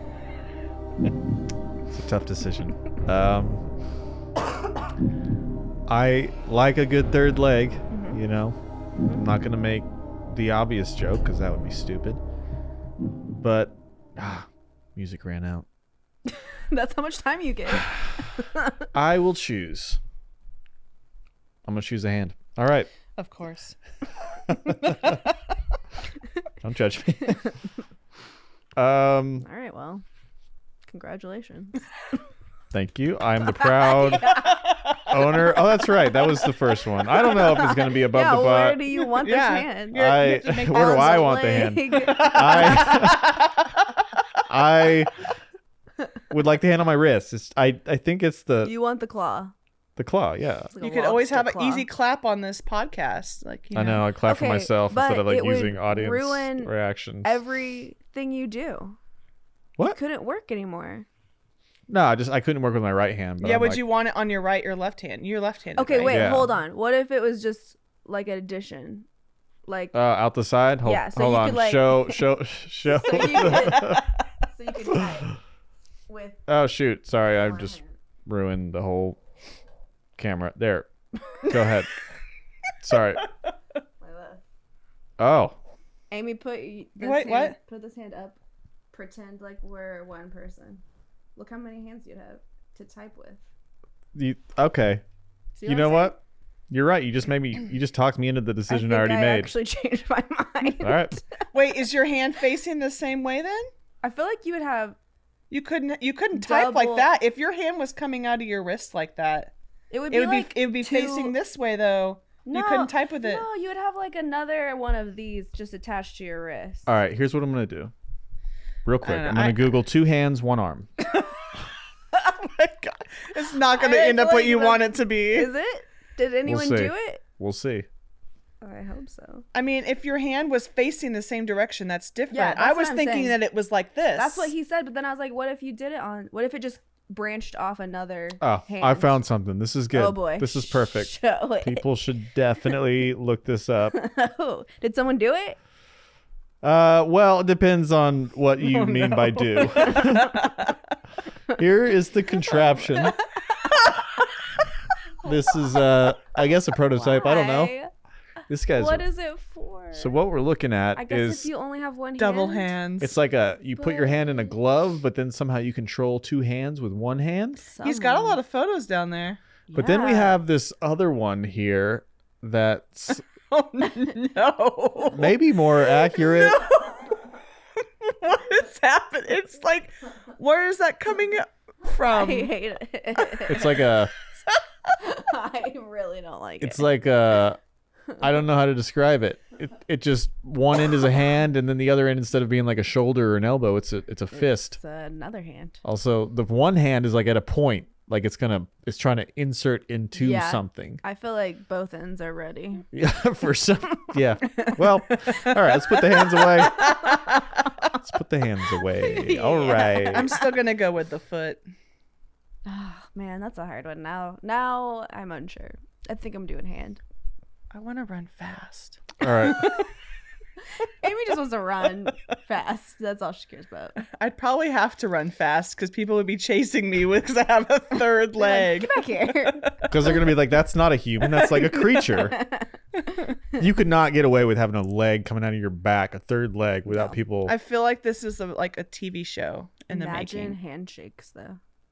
it's a tough decision. Um, I like a good third leg. You know, I'm not gonna make the obvious joke because that would be stupid. But ah, music ran out. That's how much time you get. I will choose. I'm gonna choose a hand. All right. Of course. Don't judge me. um, All right, well, congratulations. thank you. I'm the proud owner. Oh, that's right. That was the first one. I don't know if it's gonna be above yeah, the where butt. do you want this Yeah. hand? You're- you I have to make where do On I want the hand? leg. I I would like the hand on my wrist. It's, I I think it's the you want the claw. the claw. Yeah. It's like a You could always lobster have an claw. easy clap on this podcast. Like you I know. I clap for Okay, myself instead but of like it would using audience ruin reactions. Everything you do. What? It couldn't work anymore. no, I just I couldn't work with my right hand. But Yeah, I'm would like- you want it on your right or left hand? Your left hand. Okay, wait, Yeah. hold on. What if it was just like an addition? Like Uh, out the side. Hold, Yeah, so hold you on. could, like- show, show, show. so you could so you could type with oh shoot! Sorry, I've one just hand. ruined the whole camera. There. Go ahead. sorry. Like this. Oh, Amy put y- this Wait, hand, what? put this hand up. Pretend like we're one person. Look how many hands you'd have to type with. you, okay. See You I'm know saying? what? You're right. You just made me. You just talked me into the I decision I, think already I made. actually changed my mind. All right. Wait, is your hand facing the same way then? I feel like you would have You couldn't you couldn't type like Double- that. If your hand was coming out of your wrist like that, it would be it would like be it would be two- facing this way though. No, you couldn't type with it. No, you would have like another one of these just attached to your wrist. All right. Here's what I'm gonna do. Real quick, don't know, I'm gonna I- Google two hands, one arm. oh my god. It's not going I to end feel up what like you the- want it to be. Is it? Did anyone see. do it? We'll see. Oh, I hope so. I mean, if your hand was facing the same direction, that's different. Yeah, that's I what was I'm thinking saying. that it was like this. That's what he said, but then I was like, what if you did it on what if it just branched off another Oh, hand? I found something. This is good. Oh boy. This is perfect. Show it. People should definitely look this up. oh, did someone do it? Uh, well, it depends on what you mean by do. Here is the contraption. this is, uh, I guess, a prototype. I don't know. Why? This guy's. What is it for? so what we're looking I at guess is if you only have one double hand. hands. it's like a you put your hand in a glove, but then somehow you control two hands with one hand. He's got a lot of photos down there. But then we have this other one here that's Oh no. maybe more accurate. what is happening? It's like where is that coming I from? hate it. It's like a I really don't like It's it. like uh I don't know how to describe it. It it just one end is a hand and then the other end instead of being like a shoulder or an elbow, it's a it's a fist. It's another hand. Also, the one hand is like at a point, like it's gonna it's trying to insert into Yeah. something. I feel like both ends are ready. Yeah, for some Yeah. Well, all right, let's put the hands away. Let's put the hands away. All right. I'm still going to go with the foot. Oh, man, that's a hard one. Now, now I'm unsure. I think I'm doing hand. I want to run fast. All right. Amy just wants to run fast. That's all she cares about. Like, I'd probably have to run fast because people would be chasing me because I have a third leg. Get back here. Because they're gonna be like, that's not a human, that's like a creature. You could not get away with having a leg coming out of your back, a third leg, without No. people I feel like this is a, like a TV show in the Imagine making. handshakes, though.